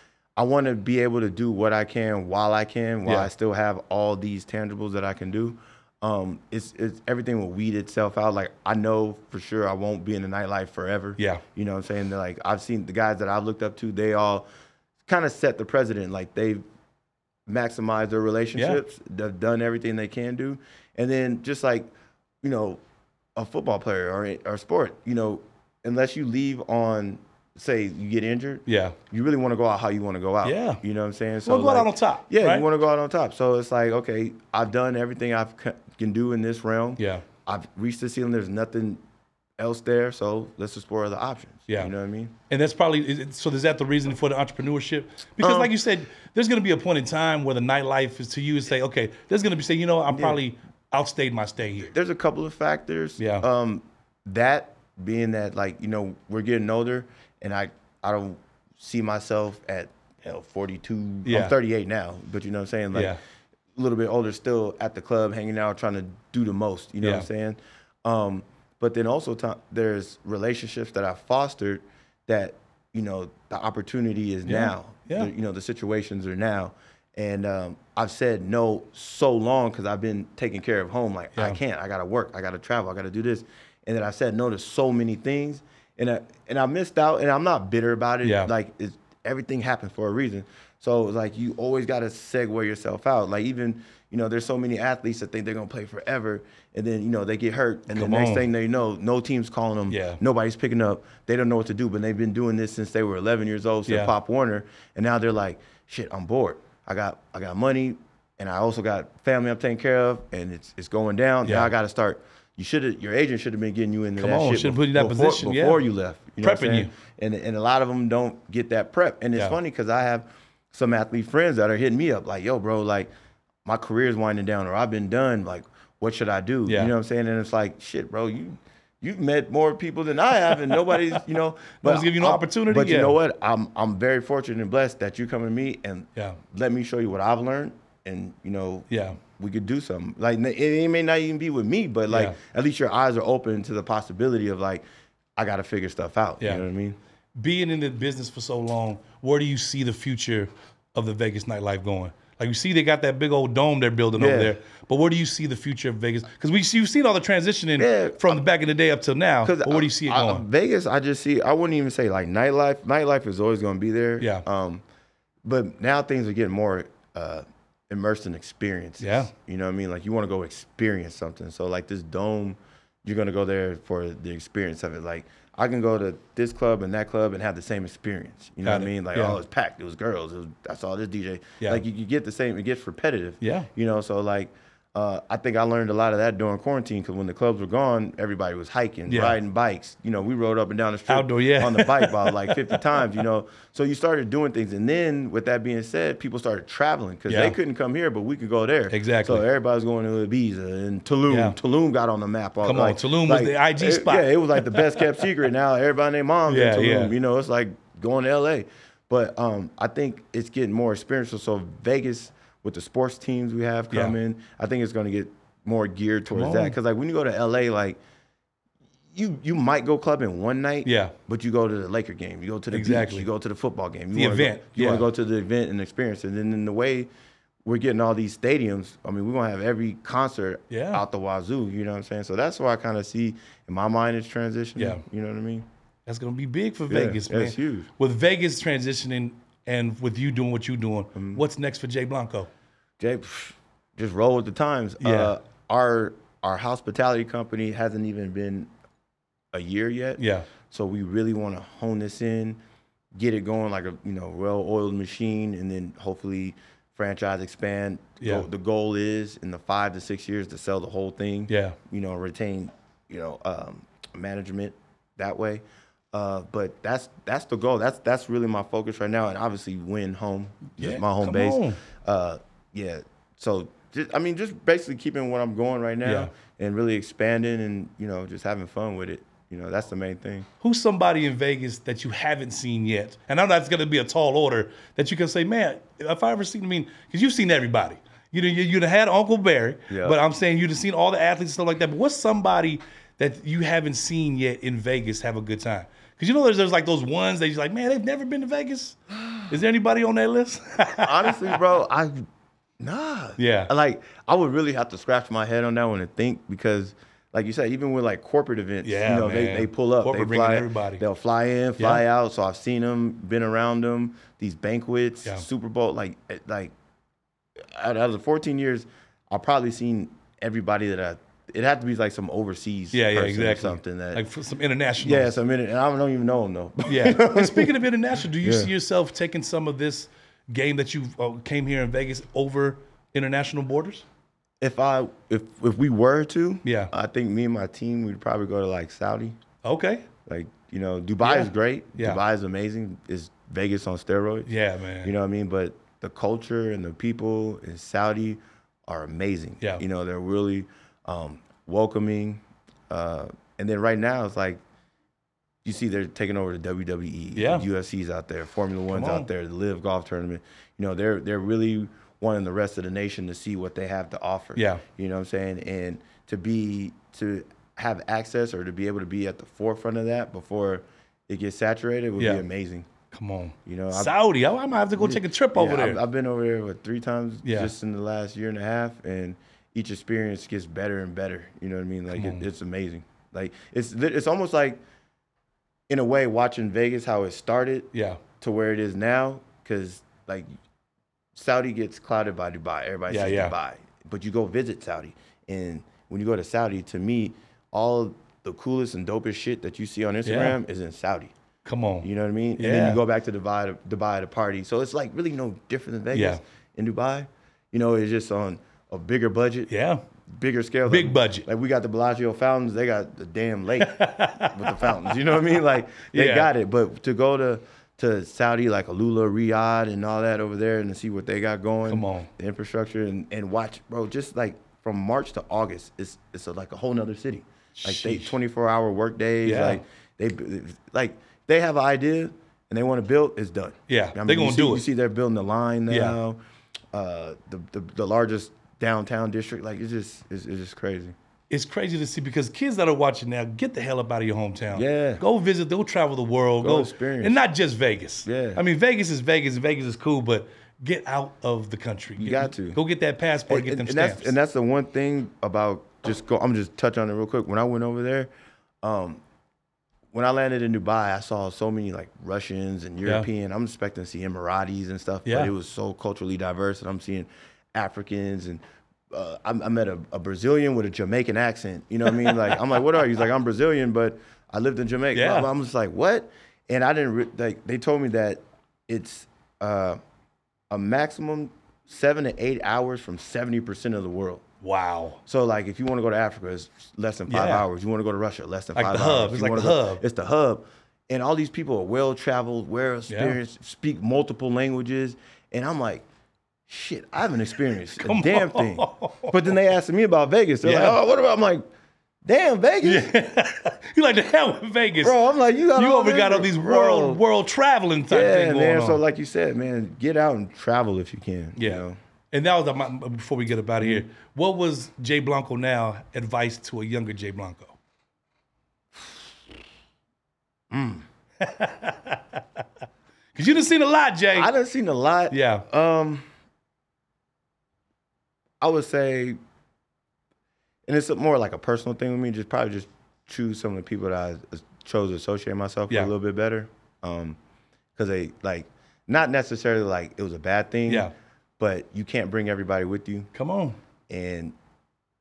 I want to be able to do what I can while I can, while Yeah. I still have all these tangibles that I can do. Um, it's it's everything will weed itself out. Like I know for sure I won't be in the nightlife forever. Yeah. You know what I'm saying? They're like I've seen the guys that I've looked up to. They all kind of set the precedent. Like they've maximized their relationships. Yeah. They've done everything they can do, and then just like you know, a football player or or sport, you know, unless you leave on, say, you get injured, Yeah. you really want to go out how you want to go out. Yeah. You know what I'm saying? So Well, go out on top, Yeah, right? you want to go out on top. So it's like, okay, I've done everything I can do in this realm. Yeah. I've reached the ceiling. There's nothing else there. So let's explore other options. Yeah. You know what I mean? And that's probably it- so. Is that the reason for the entrepreneurship? Because, Um, like you said, there's going to be a point in time where the nightlife is to you and say, okay, there's going to be say, you know, I'm probably outstayed my stay here. there's a couple of factors. Yeah. Um, that being that like you know we're getting older, and I I don't see myself at hell 42. Yeah. I'm 38 now, but you know what I'm saying like Yeah. a little bit older, still at the club, hanging out, trying to do the most. You know what I'm saying? Um, but then also ti there's relationships that I fostered that you know the opportunity is now. Yeah. The- you know the situations are now. And um, I've said no so long because I've been taking care of home. Like I can't. I gotta work. I gotta travel. I gotta do this. And then I said no to so many things, and I and I missed out. And I'm not bitter about it. Yeah. Like it's everything happens for a reason. So it's like you always got to segue yourself out. Like even you know, there's so many athletes that think they're gonna play forever, and then you know they get hurt, and Come the next on. thing they know, no team's calling them. Yeah. Nobody's picking up. They don't know what to do, but they've been doing this since they were 11 years old, since Yeah. Pop Warner, and now they're like, shit, I'm bored. I got I got money, and I also got family I'm taking care of, and it's it's going down. Yeah. Now I got to start. You should have your agent should have been getting you into Come that on, shit should've put you in that before, position, yeah. you left. You know Prepping you. and and a lot of them don't get that prep. And it's Yeah. funny because I have some athlete friends that are hitting me up like, "Yo, bro, like my career's winding down, or I've been done. Like, what should I do?" Yeah. You know what I'm saying? And it's like, shit, bro, you you've met more people than I have, and nobody's, you know, one's giving you no opportunity? But Yeah. you know what? I'm I'm very fortunate and blessed that you come to me and Yeah. let me show you what I've learned, and you know, Yeah. We could do something. Like it, may not even be with me, but like Yeah. at least your eyes are open to the possibility of like, I got to figure stuff out. Yeah. You know what I mean? being in the business for so long, where do you see the future of the Vegas nightlife going? Like you see, they got that big old dome they're building over there. But where do you see the future of Vegas? Because we you've seen all the transitioning Yeah. from the back in the day up till now. But where do you see it I- going? Vegas, I just see. I wouldn't even say like nightlife. Nightlife is always going to be there. Yeah. Um, but now things are getting more uh, immersed in experiences. Yeah. You know what I mean? Like you want to go experience something. So like this dome, you're gonna go there for the experience of it. Like I can go to this club and that club and have the same experience. You know Got what I mean? Like Yeah. oh, it's packed. It was girls. It was, I saw this DJ. Yeah. Like you, you get the same. It gets repetitive. Yeah. You know. So like. Uh, I think I learned a lot of that during quarantine because when the clubs were gone, everybody was hiking, Yeah. riding bikes. You know, we rode up and down the street Outdoor, yeah. on the bike about like 50 times, you know. So you started doing things. And then with that being said, people started traveling because Yeah. they couldn't come here, but we could go there. Exactly. So everybody's going to Ibiza and Tulum. Yeah. Tulum got on the map. all- Come on, like- Tulum was the IG it- spot. Yeah, it was like the best kept secret. Now everybody and their mom's Yeah, in Tulum. yeah. You know, it's like going to LA. But um, I think it's getting more experiential. So Vegas with the sports teams we have Yeah. coming, I think it's going to get more geared towards on. that. Because like when you go to LA, like you you might go clubbing one night, Yeah. but you go to the Laker game, you go to the Exactly. beach, you go to the football game, you The wanna go- event, you want to go to the event and experience. And then in the way we're getting all these stadiums, I mean, we're gonna have every concert Yeah. out the wazoo. You know what I'm saying? So that's why I kind of see in my mind it's transitioning. Yeah. you know what I mean? That's gonna be big for Yeah, Vegas, man. that's huge. With Vegas transitioning and with you doing what you're doing, Mm-hmm. what's next for Jay Blanco? Jay, just roll with the times. Yeah. Uh, our our hospitality company hasn't even been a year yet. Yeah. So we really want to hone this in, get it going like a you know well-oiled machine, and then hopefully franchise expand. Yeah. The goal is in the five to six years to sell the whole thing. Yeah. You know, retain you know um, management that way. Uh, but that's that's the goal. That's that's really my focus right now, and obviously Wynn home, Yeah, my home base. Uh, yeah. So just, I mean, just basically keeping what I'm going right now, Yeah. and really expanding, and you know, just having fun with it. You know, that's the main thing. Who's somebody in Vegas that you haven't seen yet? And I know that's going to be a tall order that you can say, man, if I ever seen, I mean, because you've seen everybody. You know, you, you'd have had Uncle Barry, Yeah. but I'm saying you'd have seen all the athletes and stuff like that. But what's somebody that you haven't seen yet in Vegas have a good time? Because you know, there's, there's like those ones that you're like, man, they've never been to Vegas. Is there anybody on that list? Honestly, bro, I nah. Yeah. Like I would really have to scratch my head on that one and think because, like you said, even with like corporate events, Yeah, you know, they, man. they pull up, Corporate they fly, everybody. they'll fly in, fly Yeah. out. So I've seen them, been around them, these banquets, Yeah. Super Bowl, like eh, like out of the 14 years, I've probably seen everybody that I. It had to be like some overseas, yeah, yeah, exactly. something that. like for some international. yeah, some and I don't even know them though. Yeah. and speaking of international, do you Yeah. see yourself taking some of this game that you uh, came here in Vegas over international borders? If I if if we were to, Yeah. I think me and my team we'd probably go to like Saudi. Okay. Like you know, Dubai Yeah. is great. Yeah. Dubai is amazing. It's Vegas on steroids. Yeah, man. You know what I mean? But the culture and the people in Saudi are amazing. Yeah. You know, they're really um, welcoming. Uh, and then right now it's like you see they're taking over the WWE. Yeah. UFC's out there, Formula One's on. out there, the LIV Golf Tournament. You know, they're they're really wanting the rest of the nation to see what they have to offer. Yeah. You know what I'm saying? And to be to have access or to be able to be at the forefront of that before it gets saturated would Yeah. be amazing. Come on. You know, Saudi. I, I might have to go take a trip over yeah, there. I've, I've been over there what, three times just in the last year and a half, and each experience gets better and better. You know what I mean? Like it, it's amazing. Like it's it's almost like, in a way, watching Vegas how it started. yeah. to where it is now because like Saudi gets clouded by Dubai. Everybody Yeah, says yeah. Dubai, but you go visit Saudi, and when you go to Saudi, to me, all the coolest and dopest shit that you see on Instagram is in Saudi. Come on. You know what I mean? And then you go back to Dubai, to Dubai to party. So it's like really no different than Vegas Yeah. in Dubai. You know, it's just on a bigger budget, yeah. bigger scale. Big Like- budget. Like we got the Bellagio fountains, they got the damn lake with the fountains. You know what I mean? Like they Yeah. got it. But to go to to Saudi, like AlUla, Riyadh, and all that over there, and to see what they got going, Come on. the infrastructure, and, and watch, bro. Just like from March to August, it's it's a, like a whole nother city. Like they 24 hour work days. Yeah. Like they like they have an idea and they want to build. It's done. Yeah, I they you gonna see- do it. You see, they're building the line Yeah. now. Uh, the, the the largest downtown district. Like it's just it's, it's just crazy. It's crazy to see because kids that are watching now, get the hell up out of your hometown. Yeah. Go visit, go travel the world. Go Go, experience. And not just Vegas. Yeah. I mean, Vegas is Vegas, and Vegas is cool, but get out of the country. You got to. Go get that passport, and, get them and stamps. that's and that's the one thing about just go. I'm just touch on it real quick. When I went over there, um, when I landed in Dubai, I saw so many like Russians and European. I'm expecting to see Emiratis and stuff, Yeah. but it was so culturally diverse, and I'm seeing Africans and. Uh, I, I met a, a Brazilian with a Jamaican accent. You know what I mean? Like I'm like, what are you? He's like, I'm Brazilian, but I lived in Jamaica. Yeah. I'm just like, what? And I didn't re- like. They told me that it's uh, a maximum seven to eight hours from seventy percent of the world. wow. So like if you want to go to Africa, it's less than five Yeah. hours. You want to go to Russia, less than Like five the hours. hub. It's like the go- hub. It's the hub. And all these people are well traveled, well experienced, speak multiple languages. And I'm like, shit, I haven't experienced a damn thing. But then they asked me about Vegas. They're Yeah. like, oh, what about? I'm like, damn, Vegas? you like the hell with Vegas. Bro, I'm like, you got you over got all these bro. world world traveling type Yeah, thing going man. on. So like you said, man, get out and travel if you can. yeah. You know? And that was my, before we get up out of here. Mm-hmm. What was Jay Blanco now advice to a younger Jay Blanco? Mm. Cause you done seen a lot, Jay. I done seen a lot. yeah. Um, I would say, and it's more like a personal thing with me. Just probably just choose some of the people that I chose to associate myself Yeah. with a little bit better. Um, because they like not necessarily like it was a bad thing. Yeah. But you can't bring everybody with you, Come on. and